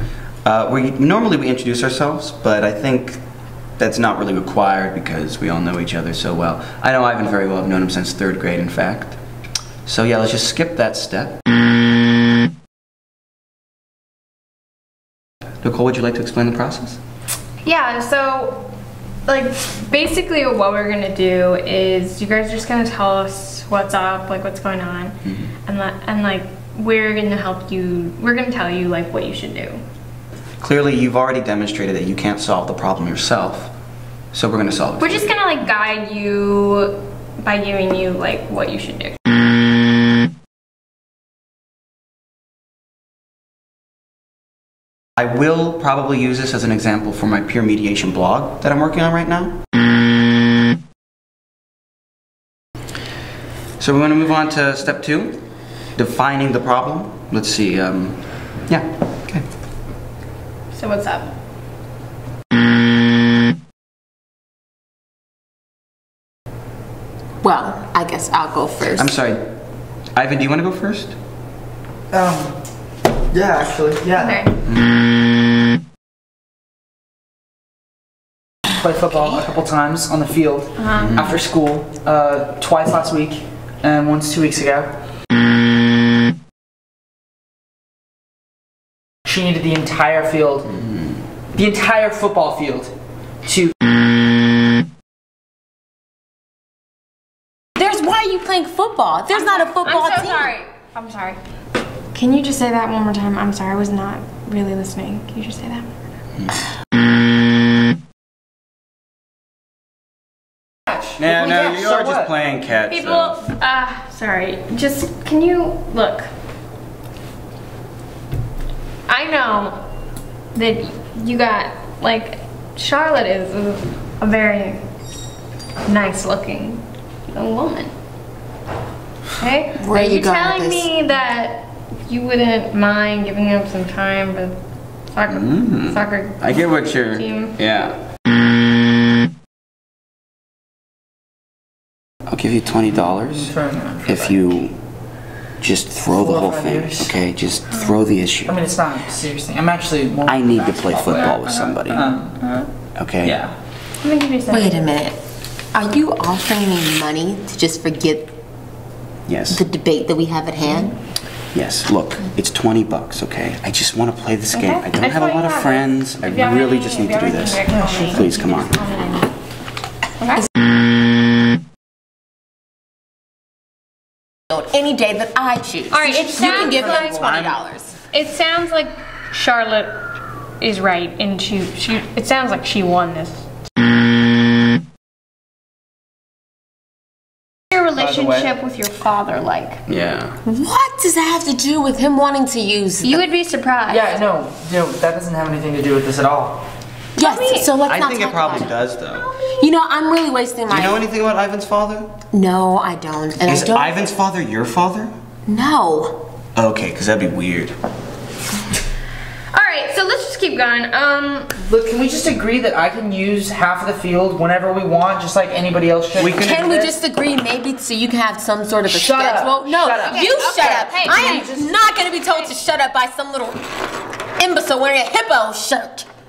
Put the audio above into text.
Uh, we normally we introduce ourselves, but I think that's not really required because we all know each other so well. I know Ivan very well. I've known him since third grade, in fact. So yeah, let's just skip that step. Nicole, would you like to explain the process? Yeah, so like basically what we're gonna do is you guys are just gonna tell us what's up, like what's going on, and let, and like we're gonna help you. We're gonna tell you like what you should do. Clearly, you've already demonstrated that you can't solve the problem yourself, so we're going to solve it. We're just gonna like guide you by giving you like what you should do. I will probably use this as an example for my peer mediation blog that I'm working on right now. So we're going to move on to step two, defining the problem. Let's see. Um, yeah. Okay. So what's up? Well, I guess I'll go 1st I'm sorry. Ivan, do you want to go first? Um, yeah, actually, yeah. Okay. Played football a couple times on the field after school, uh, twice last week and once two weeks ago. She needed the entire field, the entire football field, to. There's why are you playing football? There's not a football I'm so team. sorry. I'm sorry. Can you just say that one more time? I'm sorry. I was not really listening. Can you just say that? No, we no, get, you so are just what? playing catch. People, so- uh, sorry. Just can you look? I know that you got like Charlotte is a, a very nice looking young woman. Okay? Where are you going telling this? me that you wouldn't mind giving up some time with soccer Mm. soccer I get what you're. team? Yeah. I'll give you twenty dollars if you just throw the Four or whole thing. years. Okay, just throw the issue. I mean, it's not seriously. I'm actually more. I need to play football player. with somebody. Uh, Okay. yeah. I'm give you some. Wait a minute. Are you offering me money to just forget Yes. the debate that we have at hand? Yes. Look, it's twenty bucks. Okay. I just want to play this game. I don't That's have a lot of friends. I If you have really just need to do this. anything, call me. Please, come on. Call me when I need. Okay? Any day that I choose. All right, it you can give like- them twenty dollars. It sounds like Charlotte is right, and she she. It sounds like she won this. Your relationship with your father like? Yeah. What does that have to do with him wanting to use? You would be surprised. Yeah, no, no, that doesn't have anything to do with this at all. yes. So let's I not think it probably does, though. It. You know, I'm really wasting my. Do my. you know anything about Ivan's father? no, I don't. And Is I don't. Ivan's father your father? no. Okay, because that'd be weird. All right, so let's just keep going. Um, Look, can we just agree that I can use half of the field whenever we want, just like anybody else should? We can- Can we just agree maybe so you can have some sort of a Shut up. schedule? No, Shut up. you Okay, shut okay. up. Hey, I am just- not going to be told to shut up by some little imbecile wearing a hippo shirt.